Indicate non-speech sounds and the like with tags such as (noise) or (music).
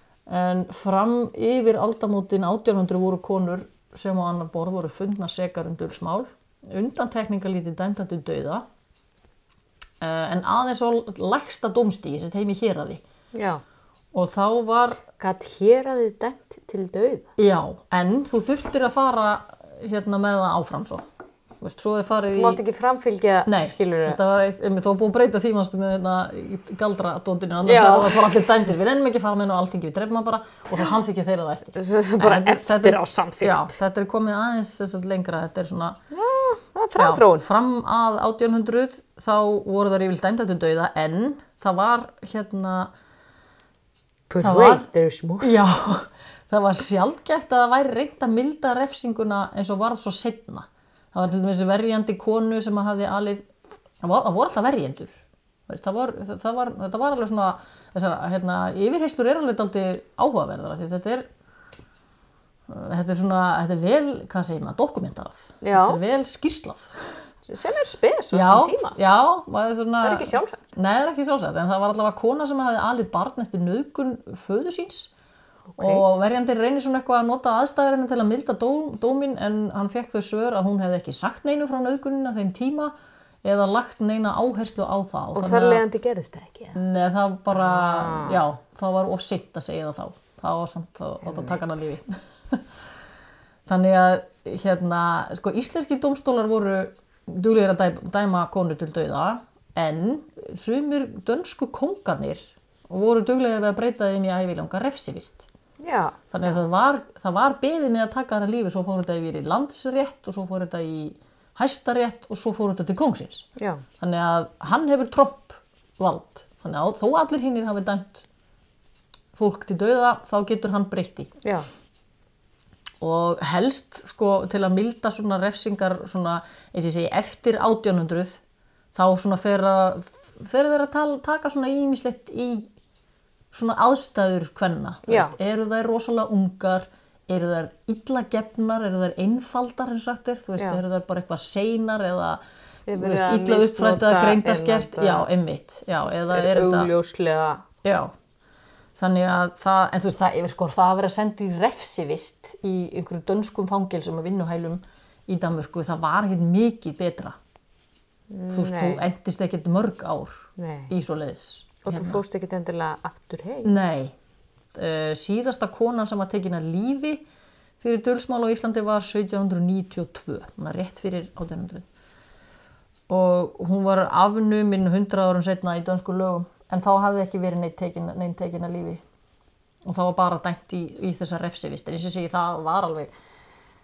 en fram yfir aldamótin 1800 voru konur sem á annar borð voru fundna sekar undur smál undan tekningalítið dæmtandi dauða eh, en aðeins á lægsta domstíði sem heimi hér að því Já. og þá var Gat hér að þið dæmt til dauða? já, en þú þurftir að fara hérna með það áfram svo Þú Veist, svo þið farið Þú mátt ekki framfylgja, Nei, skilur það. þetta var eitt, einmitt, þá var búið að breyta því mannstu með hérna, þetta galdra dóndinu, Já. þannig að það var allir dæmdir, við ennum ekki að fara með nú alþingi, við drefum það bara og svo samþykja þeirra það eftir. Svo- svo bara En þetta- eftir á samþykkt. Já, þetta er komið aðeins sem sagt, lengra, þetta er svona... Það er framþróun. Já, fram að 1800 þá voru það yfir dæmdættu dauða en það var hérna... But Það var- wait, there's more. Já, (laughs) það var sjálfgæft að það væri reynd að milda refsinguna eins og varð svo setna. Það var til dæmis verjandi konu sem að hafði alið, það, var, það voru alltaf verjendur. Þú veist, Það var, það, það var, þetta var alveg svona, þessar, hérna, yfirheyslur er alveg aldrei áhugaverðara því þetta er, uh, þetta er svona, þetta er vel, hvað segir maður, dokumentarað. Já. Þetta er vel skýrslað. Sem er spes á Já, þessum tíma. já, maður svona... Það er ekki sjálfsagt. Nei, það er ekki sjálfsagt, en það var allavega kona sem hafði alið barn eftir nöðgun föðu síns og verjandi reynir svona eitthvað að nota aðstæðurinn til að milda dó, dómin en hann fekk þau svör að hún hefði ekki sagt neinu frá nöðgunina þeim tíma eða lagt neina áherslu á það. Og þannig þar að- leiðandi gerðist það ekki. eða? Nei, það bara, já, það var of sitt að segja það þá. Það var samt, það átt að taka hann að lífi. (laughs) Þannig að, hérna, sko, íslenski dómstólar voru duglegir að dæma, dæma konu til dauða, en sumir dönsku kongarnir voru duglegir við að breyta þeim í ævilanga refsivist. Já. Þannig að það var, það var beðið með að taka hann að lífi, svo fór þetta yfir í landsrétt og svo fór þetta í hæstarétt og svo fór þetta til kongsins. Já. Þannig að hann hefur tromp vald. Þannig að þó allir hinnir hafi dæmt fólk til dauða, þá getur hann breytti. Já. Og helst sko til að milda svona refsingar svona, eins og ég segi, eftir 1800 þá svona fer að fer þeir að tala, taka svona ímislegt í svona aðstæður hvenna. Þú Já. veist, Eru þær rosalega ungar, eru þær illa gefnar, eru þær einfaldar eins og sagt er, þú veist, Já. eru þær bara eitthvað seinar eða Er þú verið veist, að illa uppfrætt eða misnota greindaskert, innlenda- já, einmitt, já, eða Það er er þetta, augljóslega. já. Þannig að það, en þú veist, það, yfir, sko, það að vera sendur í refsivist í einhverju dönskum fangilsum og vinnuhælum í Danmörku, það var ekkert mikið betra. Þú veist, þú Nei. endist ekkert mörg ár Nei. í svo leiðis. Og þú fórst ekkit endilega aftur heim. Nei, uh, síðasta konan sem var tekin að lífi fyrir dölsmál á Íslandi var 1792, hún er rétt fyrir 1800. Og hún var afnumin 100 árum setna í dönsku lögum, en þá hafði ekki verið neitt tekin, neitt tekin að lífi. Og það var bara dæmt í, í þessa refsivist, en eins og ég segi það var alveg,